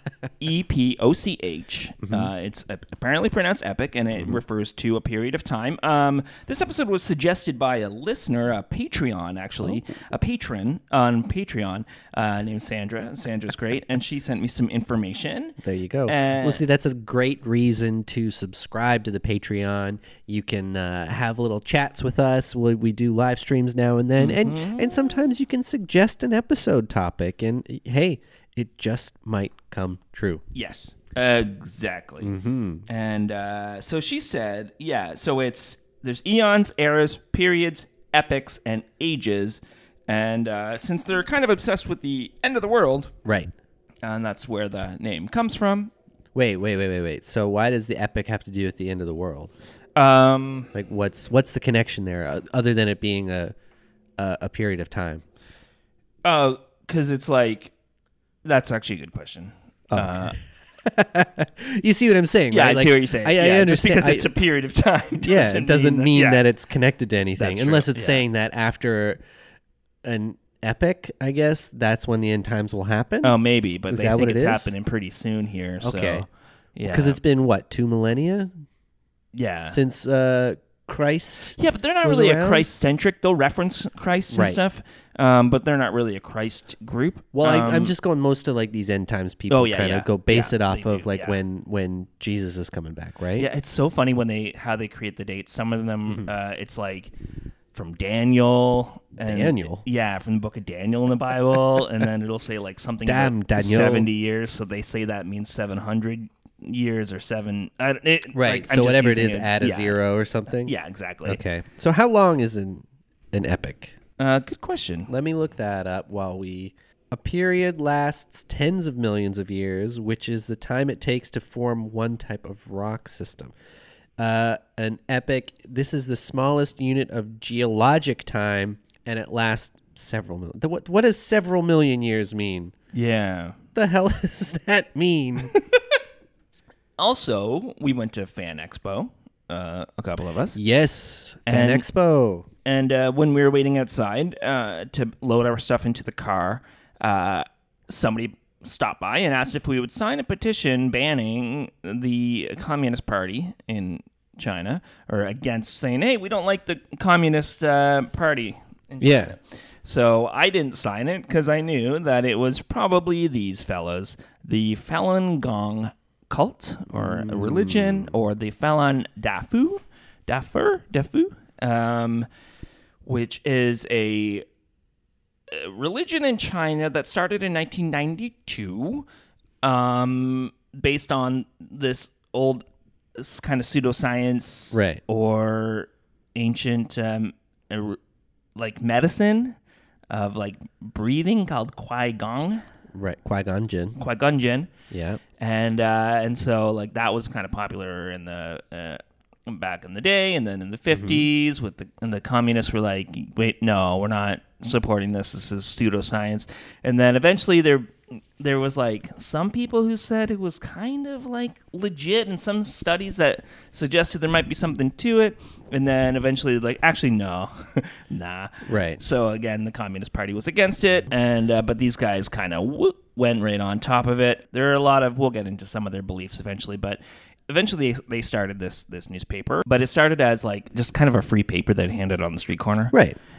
E P O C H. Uh, It's a- apparently pronounced epic, and it refers to a period of time. Um, this episode was suggested by a listener, a Patreon actually, a patron on Patreon uh, named Sandra. Sandra's great, and she sent me some information. There you go. Uh, well, see, that's a great reason to subscribe to the Patreon. You can uh, have little chats with us. We, we do live streams now and then, Mm-hmm. and and sometimes you can suggest an episode topic. And hey, it just might come true. Yes, exactly. Mm-hmm. And uh, so she said, yeah. So it's there's eons, eras, periods, epics, and ages. And uh, since they're kind of obsessed with the end of the world, Right. and that's where the name comes from. Wait, wait, wait, wait, wait. So why does the epic have to do with the end of the world? Um, Like, what's what's the connection there, uh, other than it being a a, a period of time? because it's like that's actually a good question. Uh, you see what I'm saying? Yeah, right? I Like, see what you're saying. I, I yeah, just understand- because I- it's a period of time. Doesn't yeah, it doesn't mean, yeah. that it's connected to anything, That's true, unless it's yeah. saying that after an epic, I guess that's when the end times will happen. Oh, maybe, but Is they that think what it it's is? happening pretty soon here. So, Okay. yeah, because it's been what two millennia yeah. since uh, Christ. yeah, but they're not was really a around? Christ centric. They'll reference Christ and Right. stuff, um, but they're not really a Christ group. Well, I, I'm Um, just going most of like these end times people Oh, yeah, kind of yeah. go base Yeah, it off they of do, like yeah. when when Jesus is coming back, right? Yeah, it's so funny when they how they create the dates. Some of them, Mm-hmm. uh, it's like from Daniel. And, Daniel? Yeah, from the book of Daniel in the Bible, and then it'll say like something Damn, about Daniel. seventy years. So they say that means seven hundred years or seven. I, don't- it, Right. like, I'm so just whatever it using is, add a yeah. zero or something. Yeah, exactly. Okay. So how long is an an epic? Uh, good question. Let me look that up while we. A period lasts tens of millions of years, which is the time it takes to form one type of rock system. Uh, an epoch. This is the smallest unit of geologic time, and it lasts several million. What what does several million years mean? Yeah. The hell does that mean? Also, we went to Fan Expo. Uh, a couple of us. yes, an And- expo. And uh, when we were waiting outside uh, to load our stuff into the car, uh, somebody stopped by and asked if we would sign a petition banning the Communist Party in China or against saying, hey, we don't like the Communist uh, Party. In China. Yeah. So I didn't sign it because I knew that it was probably these fellows, the Falun Gong cult or religion or the Falun Dafu, Dafur, Dafu, um, which is a uh, religion in China that started in 1992, um, based on this old s- kind of pseudoscience Right. or ancient um, er- like medicine of like breathing called Kwai Gong, Right, Qui Gon Jinn. Kwai Gunjin Yeah. and uh, and so like that was kind of popular in the uh, back in the day, and then in the 50s with the and the communists were like, wait, no, we're not supporting this. This is pseudoscience, and then eventually there there was like some people who said it was kind of like legit, and some studies that suggested there might be something to it, and then eventually like actually no, nah, Right. so again, the Communist Party was against it, and uh, but these guys kind of whoop, went right on top of it. There are a lot of we'll get into some of their beliefs eventually, but eventually they started this this newspaper. But it started as like just kind of a free paper that handed on the street corner, Right.